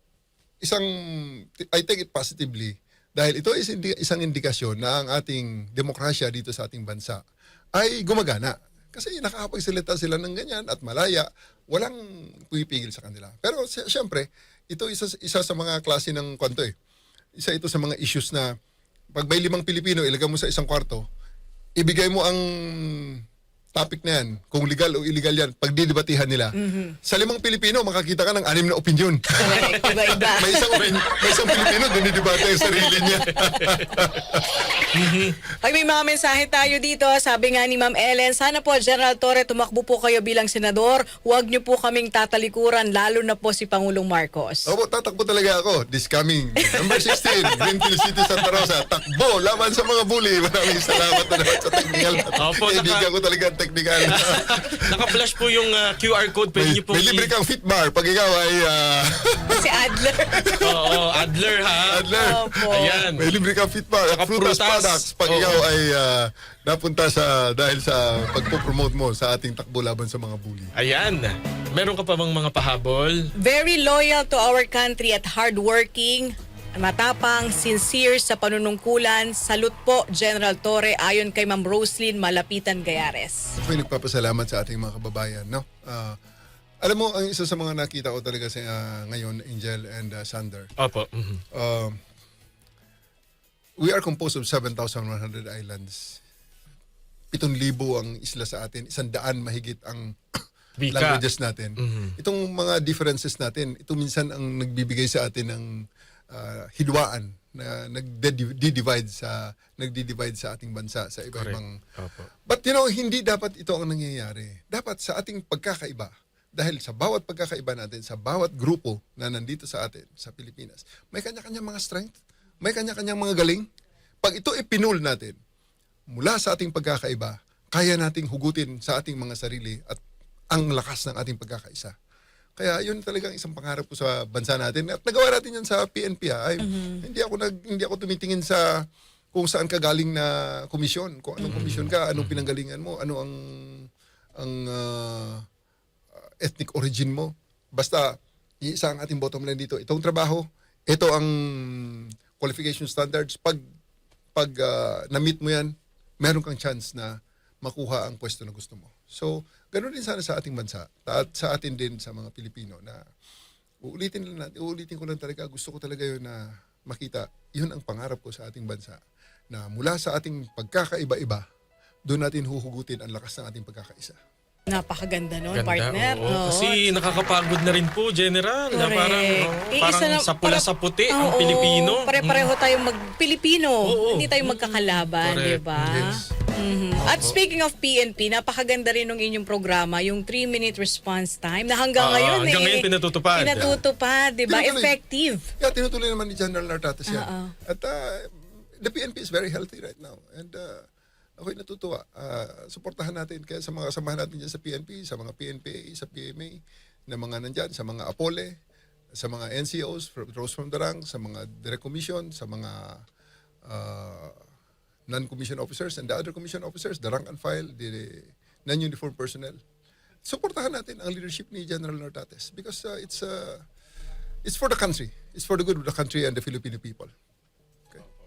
isang, I take it positively dahil ito is indi- isang indikasyon na ang ating demokrasya dito sa ating bansa ay gumagana. Kasi nakakapagsalita sila ng ganyan at malaya, walang pumipigil sa kanila. Pero si- siyempre, ito isa, isa sa mga klase ng kwanto eh. Isa ito sa mga issues na pag may limang Pilipino, ilagay mo sa isang kwarto, ibigay mo ang topic na yan, kung legal o illegal yan, pag didebatihan nila. Sa limang Pilipino, makakita ka ng anim na opinion. Correct. Iba-iba. may isang may isang Pilipino dinidebate yung sarili niya. Ay, may mga mensahe tayo dito. Sabi nga ni Ma'am Ellen, sana po General Torre tumakbo po kayo bilang senador. Huwag niyo po kaming tatalikuran, lalo na po si Pangulong Marcos. Opo, tatakbo talaga ako this coming number 16, Greenfield City, Santa Rosa. Takbo, laban sa mga bully. Maraming salamat na naman sa technical. Opo, naka- Kaibigan ko talaga ang technical. Naka-flash po yung ah, QR code. Pwede niyo pong may libre kang fit bar pag ikaw ay ah, Si Adler. Oo, Adler ha. Adler. Opo. Ayan. May libre kang fit bar at Saka frutas products pag Oo. ikaw ay ah, napunta sa dahil sa pagpo-promote mo sa ating takbo laban sa mga bully. Ayan. Meron ka pa bang mga pahabol? Very loyal to our country at hardworking, matapang, sincere sa panunungkulan. Salute po, General Torre, ayon kay Ma'am Roslyn Malapitan Gayares. Ako'y nagpapasalamat sa ating mga kababayan. No? Ah, alam mo, ang isa sa mga nakita ko talaga sa ah, ngayon, Angel and ah, Sander, Opo. mhm. um, we are composed of 7,100 islands. 7,000 ang isla sa atin, isang daan mahigit ang Wika. languages natin. Itong mga differences natin, ito minsan ang nagbibigay sa atin ng ah, hidwaan na nagdi-divide sa nagdi-divide sa ating bansa sa iba-ibang. But you know, hindi dapat ito ang nangyayari. Dapat sa ating pagkakaiba, dahil sa bawat pagkakaiba natin, sa bawat grupo na nandito sa atin, sa Pilipinas, may kanya-kanyang mga strength, may kanya-kanyang mga galing. Pag ito ipinul natin, mula sa ating pagkakaiba, kaya nating hugutin sa ating mga sarili at ang lakas ng ating pagkakaisa. Kaya yun talagang isang pangarap ko sa bansa natin at nagawa natin yan sa PNP ha. Ay, hindi ako nag hindi ako tumitingin sa kung saan ka galing na komisyon, kung anong komisyon ka, anong pinanggalingan mo, ano ang ang ah, ethnic origin mo. Basta iisa ang ating bottom line dito. Itong trabaho, ito ang qualification standards. Pag pag ah, na-meet mo yan, meron kang chance na makuha ang pwesto na gusto mo. So, ganoon din sana sa ating bansa at sa atin din sa mga Pilipino na uulitin lang natin, uulitin ko lang talaga, gusto ko talaga yun na makita, yun ang pangarap ko sa ating bansa na mula sa ating pagkakaiba-iba, doon natin huhugutin ang lakas ng ating pagkakaisa. Napakaganda nun, Ganda, partner. oo. Oo. Kasi nakakapagod na rin po, General. Na Correct. parang, oh, Eh, parang isa lang- sa pula para- sa puti ang Oo, Pilipino. Pare-pareho tayong mag-Pilipino. Oo. Hindi tayo magkakalaban, Correct. di ba? Yes. Mhm. At speaking of PNP, napakaganda rin ng inyong programa, yung 3-minute response time na hanggang Ah, ngayon hanggang eh, ngayon pinatutupad. Pinatutupad, di ba? Tinutuloy. Effective. Yeah, tinutuloy naman ni General Nartates yan. Oo. At uh, the PNP is very healthy right now. And uh, ako'y natutuwa. Uh, suportahan natin kaya sa mga kasamahan natin dyan sa PNP, sa mga PNPA, sa PMA, na mga nandyan, sa mga APOLE, sa mga NCOs, from, Rose from the Rank, sa mga Direct Commission, sa mga uh, non-commission officers and the other commission officers, the rank and file, the non-uniform personnel. Suportahan natin ang leadership ni General Nartates because uh, it's uh, it's for the country. It's for the good of the country and the Filipino people.